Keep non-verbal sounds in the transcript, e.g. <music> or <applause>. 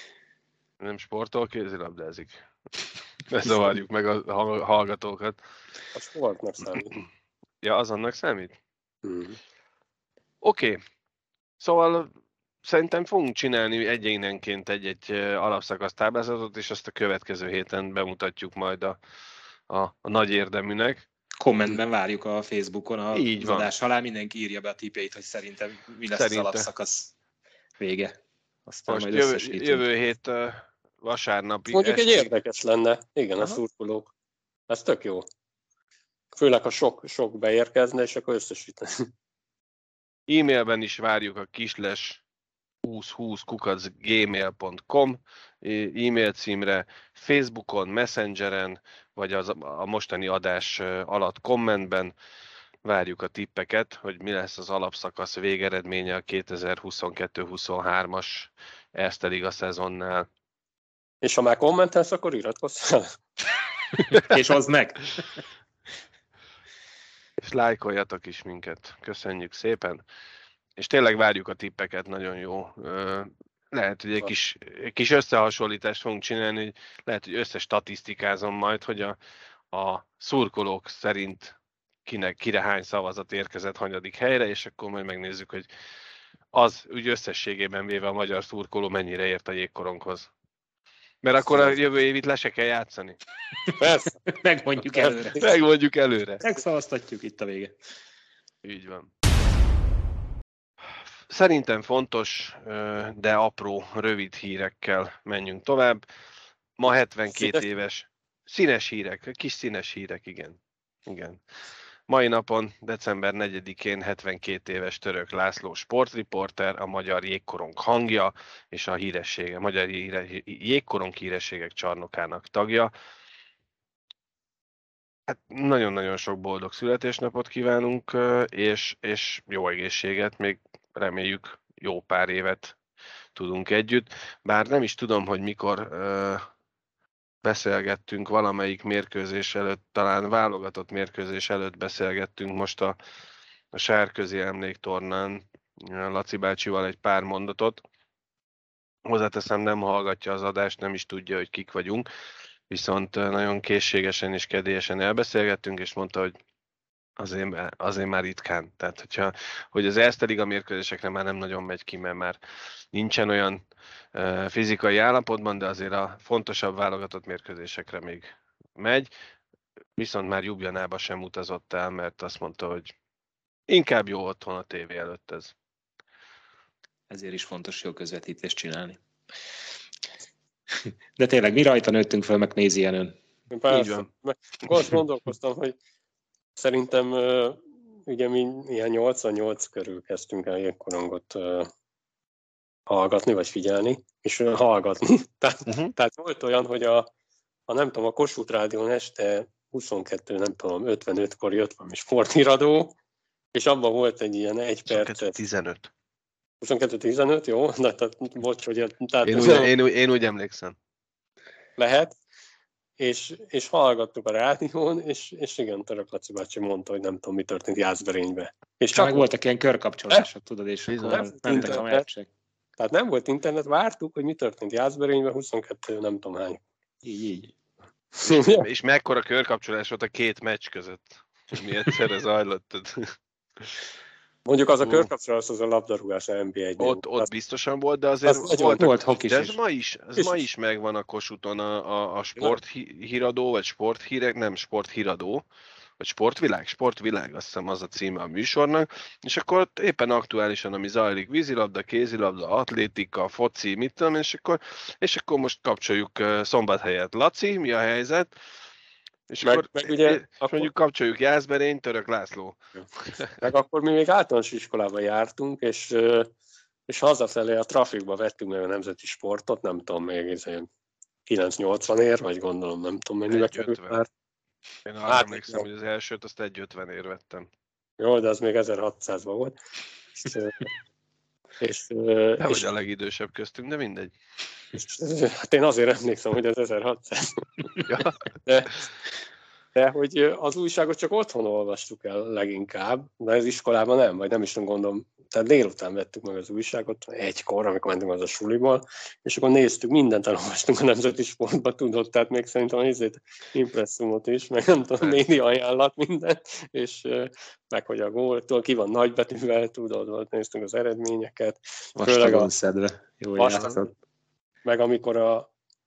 Nem sportol, kézilabdázik. Ne zavarjuk meg a hallgatókat. A sportnak számít. Ja, az annak számít? Mm. Oké, okay. Szóval szerintem fogunk csinálni egyénenként egy-egy alapszakasz táblázatot, és azt a következő héten bemutatjuk majd a, a, a nagy érdeműnek. Kommentben várjuk a Facebookon a Így van. adás alá, mindenki írja be a tippeit, hogy szerintem mi lesz Szerinte. az alapszakasz vége. Aztán Most majd jövő, jövő hét vasárnapi Mondjuk este... egy érdekes lenne, igen, Aha. a szurkolók. Ez tök jó. főleg ha sok, sok beérkezne, és akkor összesíteni. E-mailben is várjuk a kisles 2020 kukacgmail.com e-mail címre, Facebookon, Messengeren, vagy az, a mostani adás alatt kommentben várjuk a tippeket, hogy mi lesz az alapszakasz végeredménye a 2022-23-as Erste Liga szezonnál. És ha már kommentelsz, akkor iratkozz fel. <laughs> És az meg. És lájkoljatok is minket. Köszönjük szépen. És tényleg várjuk a tippeket, nagyon jó. Lehet, hogy egy kis, egy kis összehasonlítást fogunk csinálni, hogy lehet, hogy összestatisztikázom majd, hogy a, a szurkolók szerint kinek, kire hány szavazat érkezett hanyadik helyre, és akkor majd megnézzük, hogy az úgy összességében véve a magyar szurkoló mennyire ért a jégkoronghoz. Mert akkor a jövő évit le se kell játszani. Persze. <laughs> Megmondjuk előre. Megmondjuk előre. Megszavaztatjuk itt a vége. Így van. Szerintem fontos, de apró, rövid hírekkel menjünk tovább. Ma 72 színes. éves. Színes hírek, kis színes hírek, igen. Igen. Mai napon, december 4-én 72 éves török László sportriporter, a magyar jégkorong hangja és a híressége, magyar jégkorong hírességek csarnokának tagja. Hát nagyon-nagyon sok boldog születésnapot kívánunk, és, és jó egészséget, még reméljük jó pár évet tudunk együtt. Bár nem is tudom, hogy mikor beszélgettünk valamelyik mérkőzés előtt, talán válogatott mérkőzés előtt beszélgettünk most a, a Sárközi Emléktornán Laci bácsival egy pár mondatot. Hozzáteszem, nem hallgatja az adást, nem is tudja, hogy kik vagyunk, viszont nagyon készségesen és kedélyesen elbeszélgettünk, és mondta, hogy azért, azért már ritkán. Tehát, hogyha, hogy az Erste Liga mérkőzésekre már nem nagyon megy ki, mert már nincsen olyan uh, fizikai állapotban, de azért a fontosabb válogatott mérkőzésekre még megy. Viszont már Jubjanába sem utazott el, mert azt mondta, hogy inkább jó otthon a tévé előtt ez. Ezért is fontos jó közvetítést csinálni. <laughs> De tényleg, mi rajta nőttünk fel, meg nézi ön. Persze. Így van. Azt gondolkoztam, hogy Szerintem ugye mi ilyen 88 körül kezdtünk el jégkorongot hallgatni, vagy figyelni, és hallgatni. <laughs> tehát, uh-huh. tehát volt olyan, hogy a, a nem tudom, a Kossuth Rádión este 22, nem tudom, 55-kor jött valami sportiradó, és abban volt egy ilyen egy perc. 15. 22-15, jó? Na, tehát, bocs, hogy... Tehát, én, úgy, én, úgy, én úgy emlékszem. Lehet, és, és hallgattuk a rádión, és, és igen, Török Laci bácsi mondta, hogy nem tudom, mi történt Jászberénybe. És csak meg voltak ilyen körkapcsolások, tudod, és akkor nem, mentek a meccsek. Tehát nem volt internet, vártuk, hogy mi történt Jászberénybe, 22 nem tudom hány. Így, így. és mekkora körkapcsolás volt a két meccs között, mi egyszerre zajlott. Mondjuk az a körkapcsolat, az a labdarúgás nba 1 Ott, ott biztosan volt, de azért az volt, volt hokis de ez is. ma is, ez is. ma is megvan a Kossuthon a, a, a sporthíradó, vagy sporthírek, nem sporthíradó, vagy sportvilág, sportvilág, azt hiszem az a címe a műsornak, és akkor ott éppen aktuálisan, ami zajlik, vízilabda, kézilabda, atlétika, foci, mit tudom, és akkor, és akkor most kapcsoljuk szombathelyet. Laci, mi a helyzet? És meg, akkor meg ugye, és akkor... mondjuk kapcsoljuk Jászberény, Török László. <laughs> Meg akkor mi még általános iskolába jártunk, és, és hazafelé a trafikba vettünk meg a nemzeti sportot, nem tudom, még 980 ér, vagy gondolom, nem tudom mennyibe került már. Én arra hát, emlékszem, hogy az elsőt azt 1,50 ér vettem. Jó, de az még 1600-ban volt. És, nem és, a legidősebb köztünk, de mindegy. És, hát én azért emlékszem, hogy ez 1600. Ja. De, de hogy az újságot csak otthon olvastuk el leginkább, de az iskolában nem, vagy nem is gondolom. Tehát délután vettük meg az újságot, egykor, amikor mentünk az a suliból, és akkor néztük, mindent elolvastunk a nemzeti sportba, tudott, tehát még szerintem az impresszumot is, meg nem tudom, média ajánlat, mindent, és meg hogy a gól, ki van nagybetűvel, tudod, volt, néztünk az eredményeket. Vastagon szedve, jó Meg amikor a,